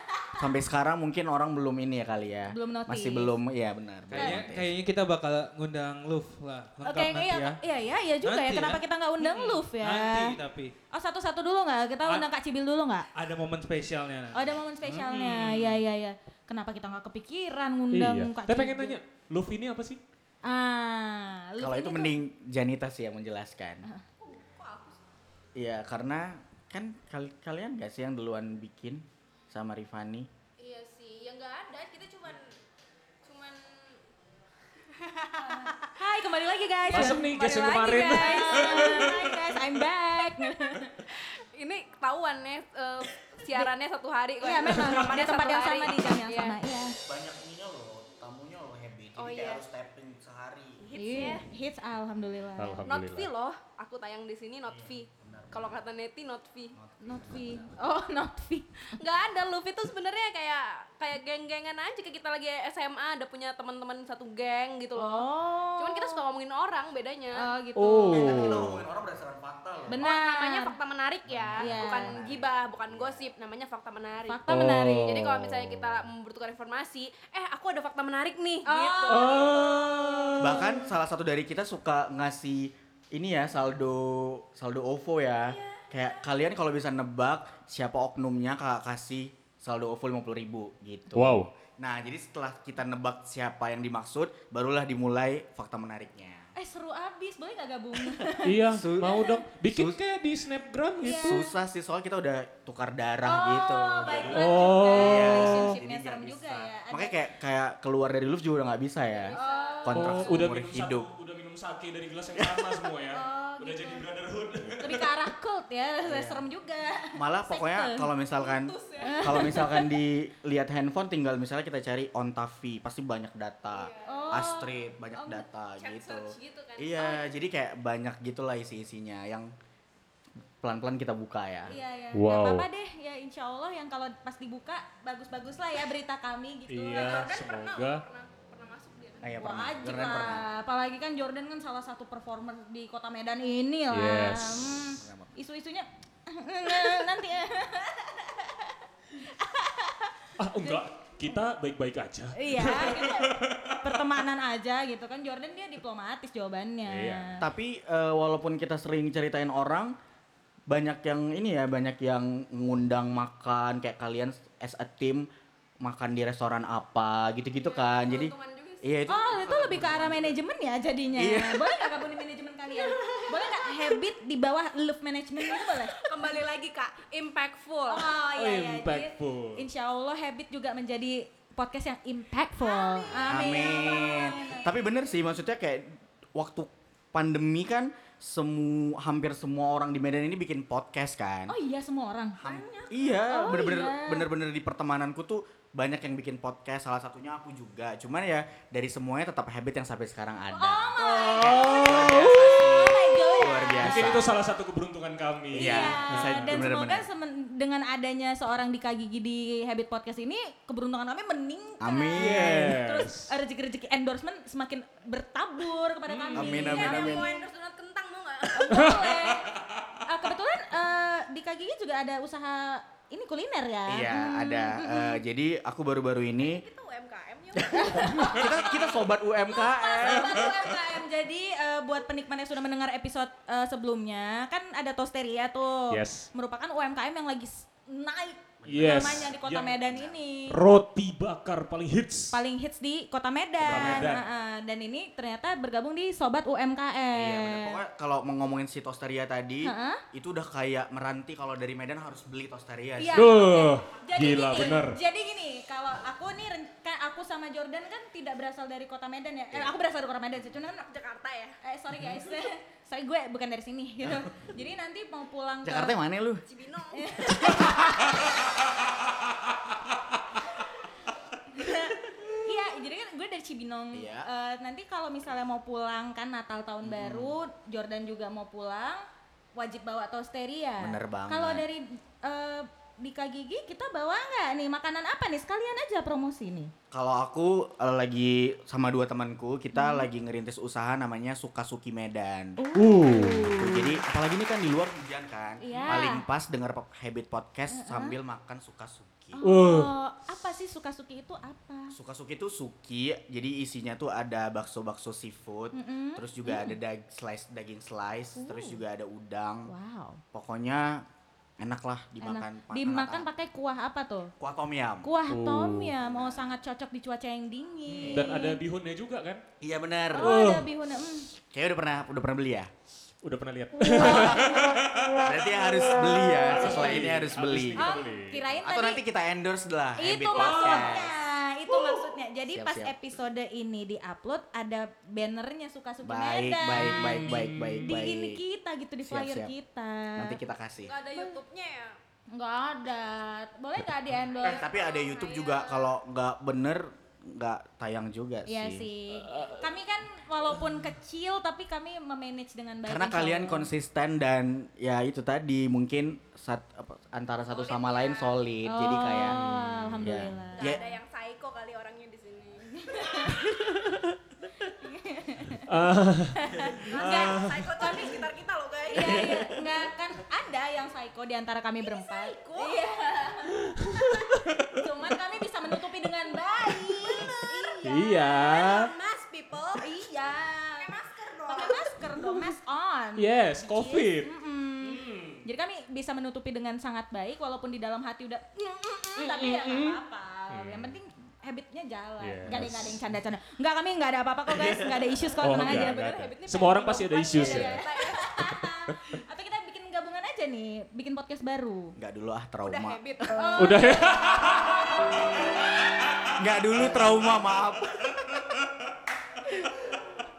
sampai sekarang mungkin orang belum ini ya kali ya. Belum notice. Masih belum, iya benar. Kayaknya kayaknya kita bakal ngundang Luf lah. Lengkap Oke, nanti iya, ya. iya, iya, iya juga Nanti ya. Kenapa ya. kita nggak undang Luf ya? Nanti tapi Oh satu-satu dulu nggak? Kita Ah. undang Kak Cibil dulu nggak? ada momen spesialnya. Oh ada momen spesialnya, iya iya iya. Kenapa kita nggak kepikiran ngundang Iya. Kak Tapi pengen Cibil? nanya, Love ini apa sih? Ah, Luf Kalau itu tuh- mending Janita sih yang menjelaskan. Iya, karena kan kal- kalian gak sih yang duluan bikin sama Rifani? Iya sih, yang nggak ada kita cuman cuman Hai kembali lagi guys. Masuk nih, guys, yang Kembali lagi, kemarin. guys. Hai guys, I'm back. ini ketahuan ya eh, siarannya satu hari kok. Iya memang di tempat yang sama di jam yang Iya. sama. Iya. Banyak ininya loh, tamunya loh happy. Oh, iya. tapping sehari. Hits Iya, ya. hits alhamdulillah. Not fee loh, aku tayang di sini not fee. Kalau kata Neti not fee. Not fee. Oh, not fee. Nggak ada Luffy tuh sebenarnya kayak kayak geng-gengan aja kayak kita lagi SMA ada punya teman-teman satu geng gitu loh. Oh. Cuman kita suka ngomongin orang bedanya. Oh gitu. Oh. Kita ngomongin orang berdasarkan fakta loh. Benar. Oh, namanya fakta menarik ya, Iya. bukan gibah, bukan gosip, namanya fakta menarik. Fakta Oh. menarik. Jadi kalau misalnya kita membutuhkan informasi, eh aku ada fakta menarik nih, Oh. gitu. Oh. Bahkan salah satu dari kita suka ngasih ini ya saldo saldo OVO ya. Kayak kalian kalau bisa nebak siapa oknumnya kakak kasih saldo OVO 50.000 ribu gitu. Wow. Nah, jadi setelah kita nebak siapa yang dimaksud, barulah dimulai fakta menariknya. Eh seru abis, boleh gak gabung? Iya, Su- mau dong. Bikin Sus- kayak di Snapgram gitu. Susah sih soal kita udah tukar darah gitu. Oh, baik Jadi- banget Oh. juga. Iya, Relationship-nya serem juga ya. Ada- Makanya kayak kayak keluar dari Luf juga udah nggak bisa ya. Kontrak Oh, udah hidup. Minum sake dari gelas yang sama semua ya. udah jadi brotherhood. Lebih ke arah cult ya, serem juga. Malah pokoknya kalau misalkan kalau misalkan dilihat handphone tinggal misalnya kita cari Ontavi pasti banyak data. Oh. Astrid banyak Oh, data gitu. gitu kan. Iya, jadi kayak banyak gitulah isi-isinya yang pelan-pelan kita buka ya. Iya ya. Wow. Gak apa-apa deh ya insya Allah yang kalau pas dibuka bagus-bagus lah ya berita kami gitu. Iya, semoga. pernah, pernah. Ah, iya, pernah. Wajib Jordan pernah. lah. Apalagi kan Jordan kan salah satu performer di kota Medan ini lah. Yes. Hmm, Isu-isunya nanti ya. Ah, enggak. Kita baik-baik aja. Iya, kita pertemanan aja gitu kan. Jordan dia diplomatis jawabannya. Iya. Tapi eh, walaupun kita sering ceritain orang banyak yang ini ya, banyak yang ngundang makan kayak kalian as a team makan di restoran apa gitu-gitu kan. Jadi juga sih. Iya itu Oh, itu lebih ke arah manajemen ya jadinya. Iya. Boleh nggak gabungin manajemen kalian? Boleh nggak habit di bawah love management itu boleh? Kembali lagi Kak, impactful. Oh iya iya. Impactful. Jadi, Insya Allah habit juga menjadi podcast yang impactful. Amin. Amin. Tapi bener sih maksudnya kayak waktu pandemi kan semu hampir semua orang di Medan ini bikin podcast kan. Oh iya semua orang. Iya, Oh, bener-bener iya. bener-bener di pertemananku tuh banyak yang bikin podcast, salah satunya aku juga. Cuman ya dari semuanya tetap habit yang sampai sekarang ada. Oh my god. Luar biasa. Mungkin itu salah satu keberuntungan kami. Iya, bisa dan bener-bener. semoga semen- dengan adanya seorang Dika Gigi di Habit Podcast ini keberuntungan kami meningkat. Amin. Yes. Terus eh, rezeki-rezeki endorsement semakin bertabur kepada kami. Amin, amin, Ada amin. yang mau endorse donat kentang mau nggak? Boleh. Ah, kebetulan eh, Dika Gigi juga ada usaha ini kuliner ya. Iya, ada. Eh, jadi aku baru-baru ini Itu UMKM yuk. kita kita sobat UMKM. Sobat UMKM. Jadi eh, buat penikmat yang sudah mendengar episode eh, sebelumnya kan ada Tosteria tuh. Yes. Merupakan UMKM yang lagi naik Yes. namanya di Kota Yang- Medan ini. Roti bakar paling hits. Paling hits di Kota Medan. Kota Medan. Ah. dan ini ternyata bergabung di Sobat UMKM. Iya. Pokoknya kalau mau ngomongin si Tosteria tadi, Ha-ha. itu udah kayak meranti kalau dari Medan harus beli Tosteria. Iya. Duh, Jadi gila gini, bener. Jadi gini, kalau aku nih kan aku sama Jordan kan tidak berasal dari kota Medan ya. Eh, aku berasal dari kota Medan sih. Cuman kan Jakarta ya. eh sorry guys. sorry gue bukan dari sini gitu. Jadi nanti mau pulang ke Jakarta yang mana lu? Cibinong. Iya, jadi kan gue dari Cibinong. Iya. Eh, nanti kalau misalnya mau pulang kan Natal tahun baru, Jordan juga mau pulang, wajib bawa toasteria. Bener banget. Kalau dari eh, di Kagigi kita bawa nggak nih makanan apa nih? Sekalian aja promosi nih. Kalau aku eh, lagi sama dua temanku, kita lagi ngerintis usaha namanya Sukasuki Medan. Uh. Gitu. Jadi apalagi ini kan di luar hujan kan, Iya. paling pas denger habit podcast sambil makan Sukasuki. Oh, apa sih suka-suki itu apa? Sukasuki itu suki, jadi isinya tuh ada bakso-bakso seafood, terus juga ada dag- slice daging slice, terus juga ada udang. Wow. Pokoknya enak lah dimakan. Enak. Dimakan pakai kuah apa tuh? kuah tom yum. Kuah Oh. tom yum, mau sangat cocok di cuaca yang dingin. Dan ada bihunnya juga kan? Iya benar. Oh, ada bihunnya. Mm. Kayaknya udah pernah udah pernah beli ya. Udah pernah lihat? Berarti harus beli ya. Setelah ini harus beli. Oh, kirain Atau tadi nanti kita endorse lah itu maksudnya itu maksudnya jadi Siap, pas siap. episode ini diupload ada bannernya suka-suka Baik, Medan baik, baik, baik, baik, di baik. ini kita gitu di Siap, flyer siap. kita Nanti kita kasih. Gak ada YouTube-nya ya. nggak ada boleh nggak di Eh, endorse tapi ada YouTube juga kalau nggak bener nggak tayang juga Iya sih. sih kami kan walaupun kecil tapi kami memanage dengan baik Karena kalian konsisten dan ya itu tadi mungkin sat, apa, antara satu sama lain solid. Jadi kayak Oh, alhamdulillah Gak Ya. ada yang psycho kali orangnya di sini. Enggak, Psycho tuh di sekitar kita loh guys. Iya, iya, enggak kan ada yang psycho di antara kami berempat. Iya. Cuman kami bisa menutupi dengan baik. Iya. Mas people. Iya. Pakai masker dong. Pakai masker dong, mask on. Yes, COVID. Mm-mm. Jadi kami bisa menutupi dengan sangat baik walaupun di dalam hati udah "Mm, mm, mm," tapi ya nggak apa-apa. Yang penting habitnya jalan. Yes. Gak ada gak ada yang canda-canda. Enggak kami nggak ada apa-apa kok guys, nggak ada issues kok Oh, tenang enggak, aja. enggak ada. habitnya Semua orang pasti ada issues pasti ya. ada. Atau kita bikin gabungan aja nih, bikin podcast baru. nggak dulu ah Udah trauma. habit. Udah ya. Nggak dulu trauma maaf.